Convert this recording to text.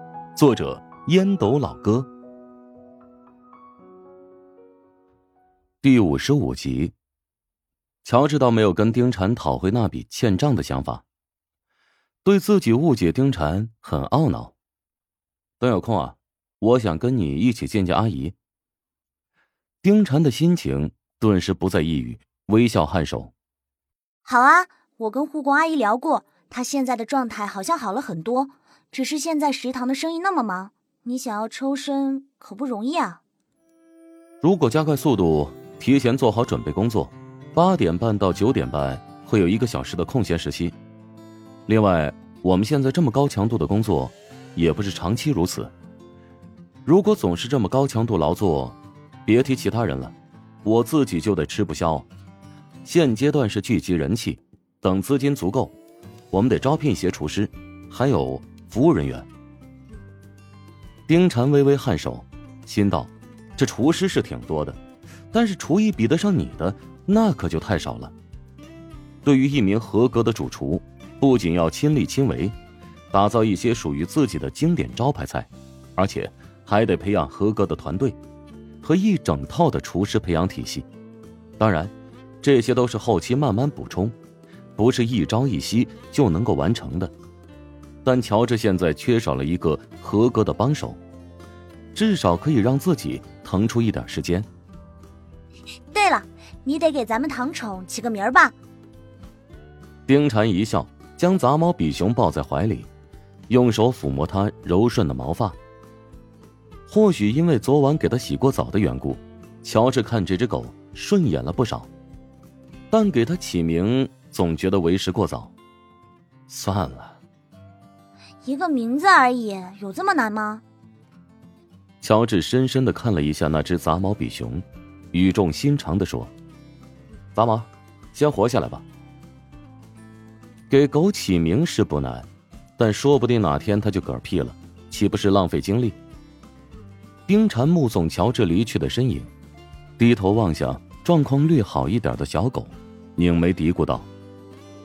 作者烟斗老哥，第五十五集。乔治倒没有跟丁禅讨回那笔欠账的想法，对自己误解丁禅很懊恼。等有空啊，我想跟你一起见见阿姨。丁婵的心情顿时不再抑郁，微笑颔首：“好啊，我跟护工阿姨聊过，她现在的状态好像好了很多，只是现在食堂的生意那么忙，你想要抽身可不容易啊。如果加快速度，提前做好准备工作，八点半到九点半会有一个小时的空闲时期。另外，我们现在这么高强度的工作，也不是长期如此。如果总是这么高强度劳作，别提其他人了，我自己就得吃不消。现阶段是聚集人气，等资金足够，我们得招聘一些厨师，还有服务人员。丁禅微微颔首，心道：这厨师是挺多的，但是厨艺比得上你的，那可就太少了。对于一名合格的主厨，不仅要亲力亲为，打造一些属于自己的经典招牌菜，而且还得培养合格的团队。和一整套的厨师培养体系，当然，这些都是后期慢慢补充，不是一朝一夕就能够完成的。但乔治现在缺少了一个合格的帮手，至少可以让自己腾出一点时间。对了，你得给咱们糖宠起个名儿吧。丁婵一笑，将杂毛比熊抱在怀里，用手抚摸它柔顺的毛发。或许因为昨晚给他洗过澡的缘故，乔治看这只狗顺眼了不少，但给它起名总觉得为时过早。算了，一个名字而已，有这么难吗？乔治深深的看了一下那只杂毛比熊，语重心长的说：“杂毛，先活下来吧。给狗起名是不难，但说不定哪天它就嗝屁了，岂不是浪费精力？”丁婵目送乔治离去的身影，低头望向状况略好一点的小狗，拧眉嘀咕道：“